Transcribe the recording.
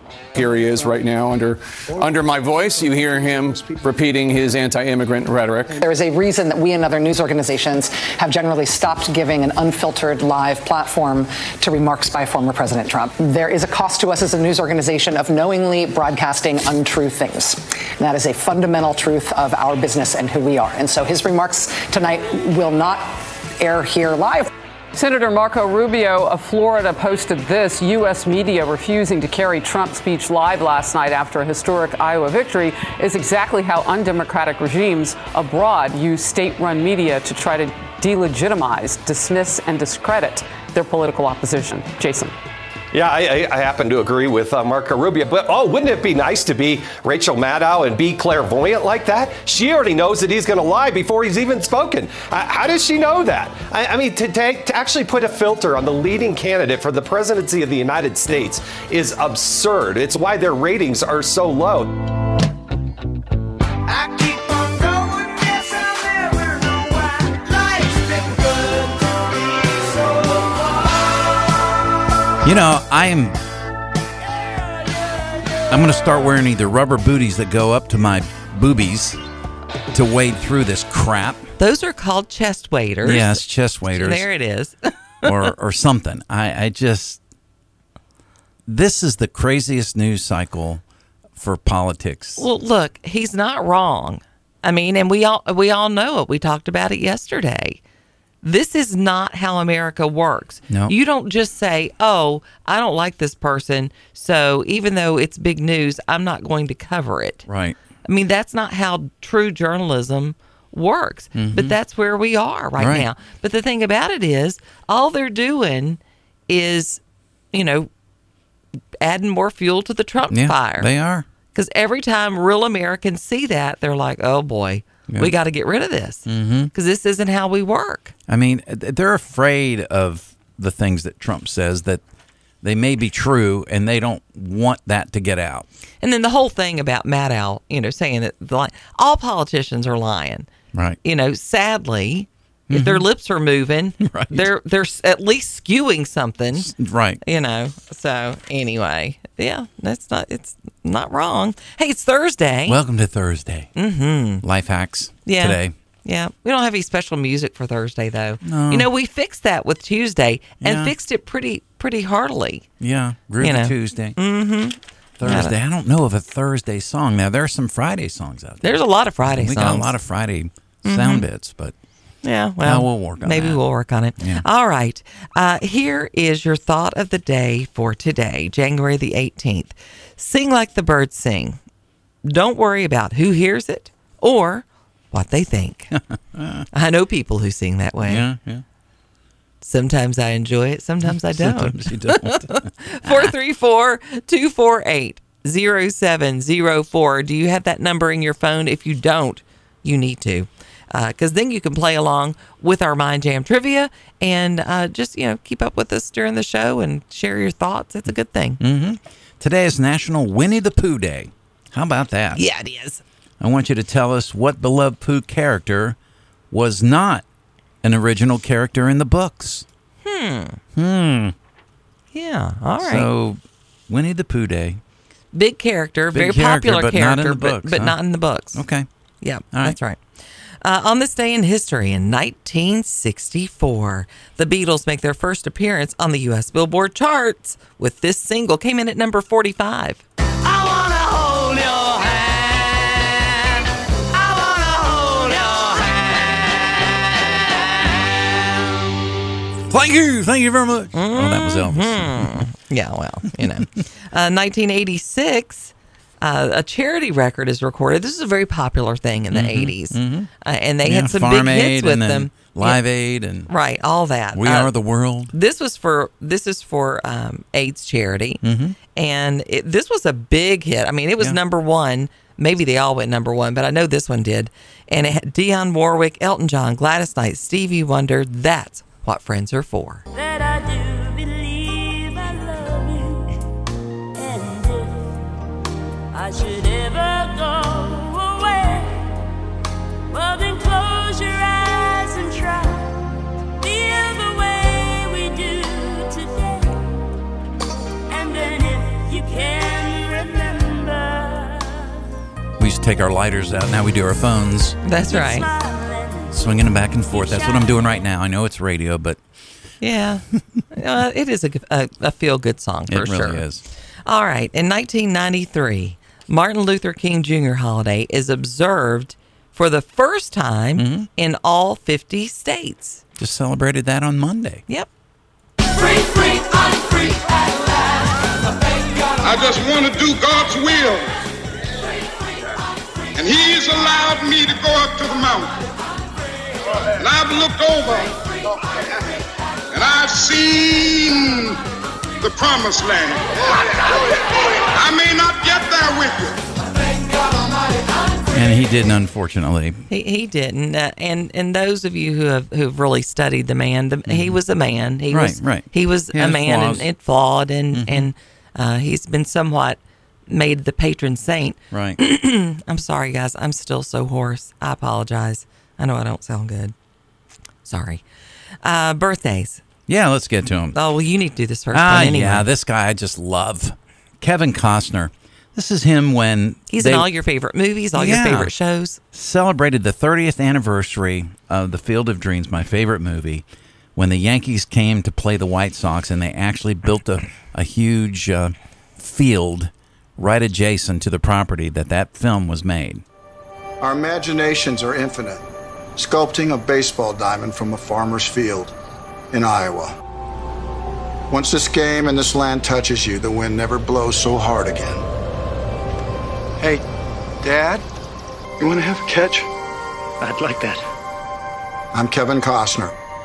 Here he is right now under under my voice. You hear him repeating his anti-immigrant rhetoric. There is a reason that we and other news organizations have generally stopped giving an unfiltered live platform to remarks by former President Trump. There is a cost to us as a news organization of knowingly broadcasting untrue things. And that is a fundamental truth of our business and who we are. And so his remarks tonight will not air here live. Senator Marco Rubio of Florida posted this U.S. media refusing to carry Trump's speech live last night after a historic Iowa victory is exactly how undemocratic regimes abroad use state run media to try to delegitimize, dismiss, and discredit their political opposition. Jason. Yeah, I, I, I happen to agree with uh, Marco Rubio, but oh, wouldn't it be nice to be Rachel Maddow and be clairvoyant like that? She already knows that he's going to lie before he's even spoken. Uh, how does she know that? I, I mean, to, take, to actually put a filter on the leading candidate for the presidency of the United States is absurd. It's why their ratings are so low. You know, I'm I'm going to start wearing either rubber booties that go up to my boobies to wade through this crap. Those are called chest waders. Yes, chest waders. There it is. or or something. I I just this is the craziest news cycle for politics. well, look, he's not wrong. I mean, and we all we all know it. We talked about it yesterday. This is not how America works. No. You don't just say, "Oh, I don't like this person, so even though it's big news, I'm not going to cover it." Right. I mean, that's not how true journalism works, but that's where we are right, Mm-hmm. Right. now. But the thing about it is, all they're doing is, you know, adding more fuel to the Trump Yeah. fire. They are. Because every time real Americans see that, they're like, oh boy, we got to get rid of this because Mm-hmm. this isn't how we work. I mean, th- they're afraid of the things that Trump says that they may be true and they don't want that to get out. And then the whole thing about Maddow, you know, saying that the, li- all politicians are lying. Right. You know, sadly, if their lips are moving, Mm-hmm. Right. they're they're s- at least skewing something. Right. You know. So anyway, yeah, that's not it's not wrong. Hey, it's Thursday. Welcome to Thursday. Mm-hmm. Life hacks yeah. today. Yeah, we don't have any special music for Thursday though. You know, we fixed that with Tuesday and Yeah. fixed it pretty pretty heartily. Yeah, Groovy You know. Tuesday. Mm-hmm. Thursday. I don't know of a Thursday song. Now there are some Friday songs out there. There's a lot of Friday we songs. Mm-hmm. got a lot of Friday sound bits, but Yeah, well, we'll work on maybe that. we'll work on it. All right. Uh, here is your thought of the day for today, January the 18th. Sing like the birds sing. Don't worry about who hears it or what they think. I know people who sing that way. yeah, yeah. Sometimes I enjoy it, sometimes I don't. Sometimes you don't. 434 248 0704. Do you have that number in your phone? If you don't, you need to. Because then you can play along with our Mind Jam trivia and uh, just, you know, keep up with us during the show and share your thoughts. It's a good thing. Mm-hmm. today is National Winnie the Pooh Day. How about that? Yeah, it is. I want you to tell us what beloved Pooh character was not an original character in the books. Yeah. All right. So, Winnie the Pooh Day. big character, very character, popular but not in character, the but, books, but huh? not in the books. Okay. Yeah, All right. that's right. Uh, on this day in history, in 1964, the Beatles make their first appearance on the U.S. Billboard charts with this single. Came in at number 45. Thank you. Thank you very much. Oh, that was Mm-hmm. Elvis. Yeah, well, you know. uh, 1986, uh, a charity record is recorded. This is a very popular thing in the 80s. Uh, and they Mm-hmm, Yeah, had some Farm big Aid hits with and then them. Live Yeah, Aid and Right, all that. We Uh, Are the World. this was for this is for um, AIDS charity, and it, this was a big hit. I mean, it was Mm-hmm. Yeah. number one. Maybe they all went number one, but I know this one did. And it had Dionne Warwick, Elton John, Gladys Knight, Stevie Wonder. That's what friends are for. that I do believe I love you. And if I should ever go you can remember. We used to take our lighters out. Now we do our phones, That's right. swinging them back and forth. That's what I'm doing right now. I know it's radio, but Yeah. Uh, it is a, a, a feel good song for it sure. really is. All right. In 1993, Martin Luther King Jr. holiday is observed for the first time Mm-hmm. in all 50 states. Just celebrated that on Monday. Yep. I just want to do God's will. And He's allowed me to go up to the mountain. And I've looked over and I've seen the promised land. I may not get there with you. And he didn't, unfortunately. He, he didn't, uh, and and those of you who have who've really studied the man, the, he was a man. He Mm-hmm. Right, was right. He was He a had man flaws. Mm-hmm. and, and flawed, and and uh, he's been somewhat made the patron saint. Right. I'm sorry, guys. I'm still so hoarse. I apologize. I know I don't sound good. Sorry. Uh, birthdays. yeah, let's get to him. Oh well, you need to do this first Ah, one anyway. yeah, this guy I just love. Kevin Costner. This is him when he's they in all your favorite movies, all Yeah. your favorite shows. celebrated the 30th anniversary of The Field of Dreams, my favorite movie, when the Yankees came to play the White Sox and they actually built a, a huge uh, field right adjacent to the property that that film was made. Our imaginations are infinite, sculpting a baseball diamond from a farmer's field in Iowa. Once this game and this land touches you, the wind never blows so hard again. Hey, Dad, you want to have a catch? I'd like that. I'm Kevin Costner,